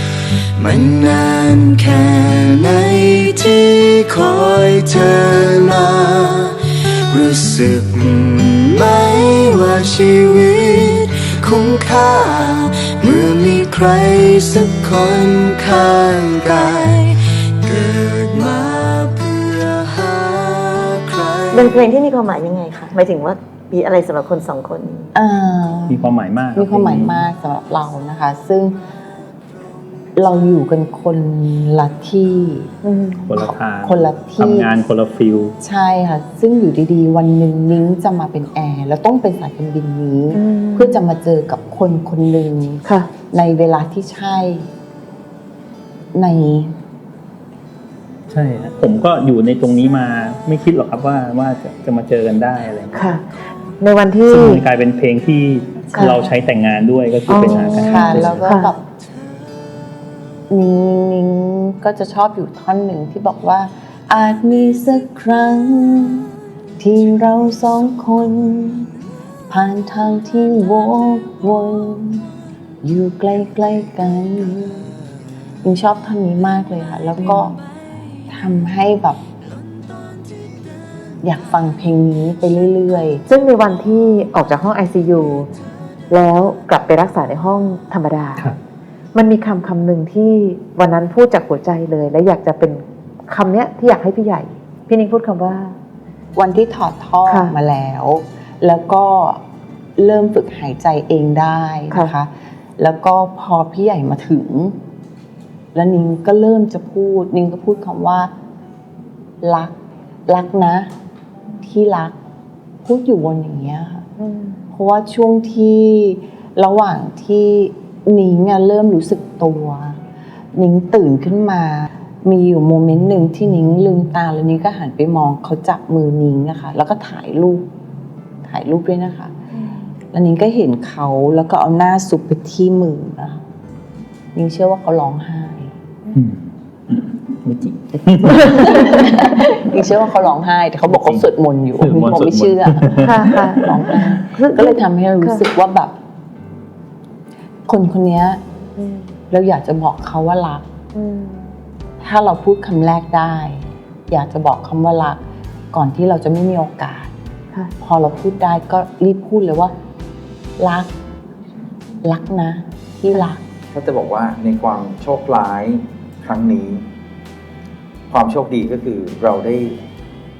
มันนานแค่ไหนที่คอยเธอมา รู้สึกไหมว่าชีวิตคุ้มค่า เมื่อมีใครสัก คนข้างกายเกิดมาเพื่อหาใครเป็นเพลงที่มีความหมายยังไงคะหมายถึงว่ามีอะไรสำหรับคนสองคนนี้เอ่อมีความหมายมากรับมีความหมายมากสำหรับเรานะคะ ซึ่งเราอยู่กันคนละที่อืมคนละทางคนละที่ ทำงานคนละฟิลใช่ค่ะ ซึ่งอยู่ดีๆ วันหนึ่งนิ้งจะมาเป็นแอร์แล้วต้องเป็นสายการบินนี้อืมเพื่อจะมาเจอกับคนคนหนึ่งค่ะในเวลาที่ใช่ ในใช่ฮะผมก็อยู่ในตรงนี้มาไม่คิดหรอกครับว่าว่าจะจะมาเจอกันได้อะไรอย่างเงี้ยค่ะ ในวันที่ ซึ่งมันกลายเป็นเพลงที่ค่ะ เราใช้แต่งงานด้วยก็คือเป็นหากันค่ะเจอแล้วก็ค่ะแบบนิ้งนิ้งก็จะชอบอยู่ท่อนหนึ่งที่บอกว่า อาจมีสักครั้ง ที่เราสองคนพผ่านทางที่วกวนอยู่ใกล้ๆกัน ยิงชอบท่อนนี้มากเลยค่ะ แล้วก็ทำให้แบบ อยากฟังเพลงนี้ไปเรื่อยๆซึ่งในวันที่ออกจากห้อง ICU แล้วกลับไปรักษาในห้องธรรมดา ครับ มันมีคำคำหนึ่งที่วันนั้นพูดจากหัวใจเลย และอยากจะเป็นคำเนี้ยที่อยากให้พี่ใหญ่ พี่นิ้งพูดคำว่าวันที่ถอดท่อค่ะมาแล้ว แล้วก็เริ่มฝึกหายใจเองได้นะคะค่ะแล้วก็พอพี่ใหญ่มาถึง แล้วนิ้งก็เริ่มจะพูด นิ้งก็พูดคำว่า รัก รักนะ ที่รัก พูดอยู่วนอย่างเงี้ยค่ะอืมเพราะว่าช่วงที่ระหว่างที่นิ้งอะเริ่มรู้สึกตัว นิ้งตื่นขึ้นมา มีอยู่โมเมนต์หนึ่งที่นิ้งลืมตาแล้วนิ้งก็หันไปมองเขาจับมือนิ้งอะค่ะแล้วก็ถ่ายรูป ถ่ายรูปด้วยนะคะ แล้วนิ้งก็เห็นเขาแล้วก็เอาหน้าซุปไปที่มือนะคะนิ้งเชื่อว่าเขาร้องไห้อืม ไม่จริงนิ้งเชื่อว่าเขาร้องไห้แต่เขาบอกเขาสวดมนต์อยู่สวดมนต์ผมไม่เชื่อค่ะค่ะร้องไห้ก็เลยทำให้เรารู้สึกว่าแบบ คนคนนี้เราอยากจะบอกเขาว่ารักถ้าเราพูดคำแรกได้ อยากจะบอกคำว่ารัก ก่อนที่เราจะไม่มีโอกาสพอเราพูดได้ก็รีบพูดเลยว่า รัก รักนะ ที่รัก ก็จะบอกว่าในความโชคร้าย ครั้งนี้ ความโชคดีก็คือเราได้